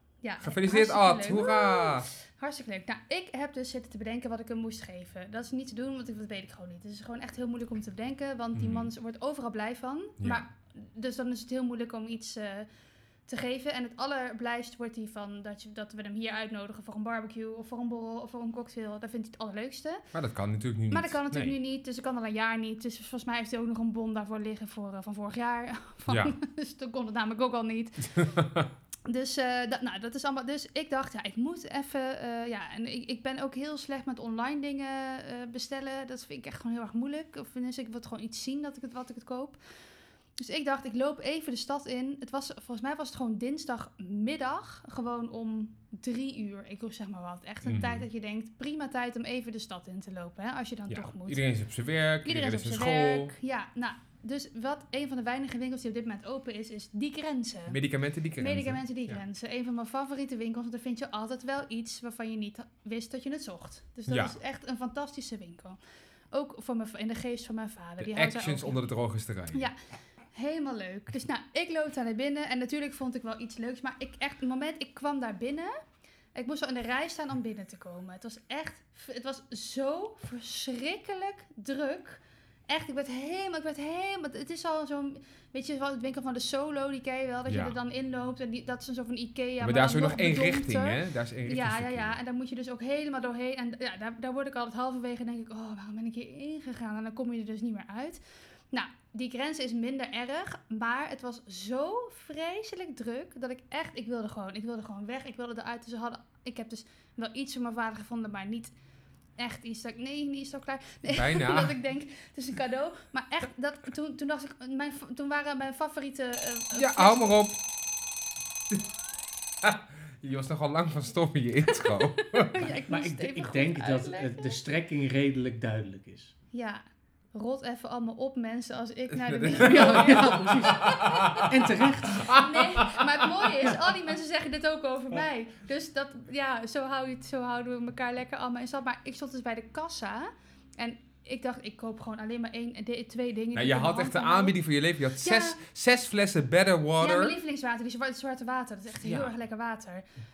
Ja, gefeliciteerd Ad. hartstikke leuk. Hoera. Hartstikke leuk. Nou, ik heb dus zitten te bedenken wat ik hem moest geven. Dat is niet te doen, want ik- dat weet ik gewoon niet. Het is gewoon echt heel moeilijk om te bedenken, want die Mhm. man is- wordt overal blij van. Ja. Maar, dus dan is het heel moeilijk om iets eh, te geven. En het allerblijst wordt hij van dat, je, dat we hem hier uitnodigen voor een barbecue of voor een borrel of voor een cocktail. Dat vindt hij het allerleukste. Maar dat kan natuurlijk nu niet. Maar dat kan natuurlijk Nee. nu niet, dus dat kan al een jaar niet. Dus volgens mij heeft hij ook nog een bon daarvoor liggen voor, eh, van vorig jaar. Van, Ja. Dus toen kon het namelijk ook al niet. dus, eh, dat, nou, dat is allemaal, dus ik dacht, ja, ik moet even... eh, ja, en ik, ik ben ook heel slecht met online dingen eh, bestellen. Dat vind ik echt gewoon heel erg moeilijk. Of dus ik wil gewoon iets zien dat ik het, wat ik het koop. Dus ik dacht, ik loop even de stad in. Het was, volgens mij was het gewoon dinsdagmiddag, gewoon om drie uur. Ik hoef zeg maar wat. Echt een Mhm. tijd dat je denkt, prima tijd om even de stad in te lopen, hè, als je dan Ja, toch moet. Iedereen is op zijn werk, iedereen, Iedereen is op op zijn school. werk. Ja, nou, dus wat een van de weinige winkels die op dit moment open is, is die grenzen. Medicamenten die krijgen. Medicamenten die Ja. grenzen. Een van mijn favoriete winkels, want daar vind je altijd wel iets waarvan je niet wist dat je het zocht. Dus dat Ja. is echt een fantastische winkel. Ook voor mijn, in de geest van mijn vader. De houdt daar actions ook onder de drogisterij. Ja. Helemaal leuk. Dus nou, ik loop daar naar binnen en natuurlijk vond ik wel iets leuks. Maar ik echt, het moment, ik kwam daar binnen. Ik moest al in de rij staan om binnen te komen. Het was echt, het was zo verschrikkelijk druk. Echt, ik werd helemaal, ik werd helemaal, het is al zo'n, weet je, wel, het winkel van de solo, die ken je wel, dat Ja. je er dan inloopt en die, dat is een soort van Ikea. maar daar is dan ook nog één bedompter. richting, hè? Daar is eh, één richting. Ja, ja, ja. En dan moet je dus ook helemaal doorheen. En ja, daar, daar word ik altijd halverwege en denk ik, oh, waarom ben ik hier ingegaan? En dan kom je er dus niet meer uit. Nou, die grens is minder erg, maar het was zo vreselijk druk dat ik echt, ik wilde gewoon, ik wilde gewoon weg. Ik wilde eruit. Dus ze hadden, ik heb dus wel iets van mijn vader gevonden, maar niet echt iets dat ik, nee, niet iets zo klaar. Nee, Bijna. dat ik denk, het is een cadeau. Maar echt, dat, toen, toen dacht ik, mijn, fa- toen waren mijn favoriete... eh, Ja, hou maar op. je was nogal lang van stof in je intro. Oh, Ja, ik maar moest ik, het even ik goed denk dat eh, uitleggen. de strekking redelijk duidelijk is. Ja, rot even allemaal op mensen als ik naar de winkel... Ja, ja, precies. En terecht. Nee, maar het mooie is, al die mensen zeggen dit ook over mij. Dus dat, ja, zo, hou je, het- zo houden we elkaar lekker allemaal in stand. Maar ik stond dus bij de kassa en ik dacht, ik koop gewoon alleen maar één, de- twee dingen. nou, die je ik in had mijn echt de hand kan aanbieding van je leven. Je had Ja. zes, zes flessen Better houden. Ja, Water. mijn lievelingswater, die zwarte, zwarte water. Dat is echt heel Ja. erg lekker water.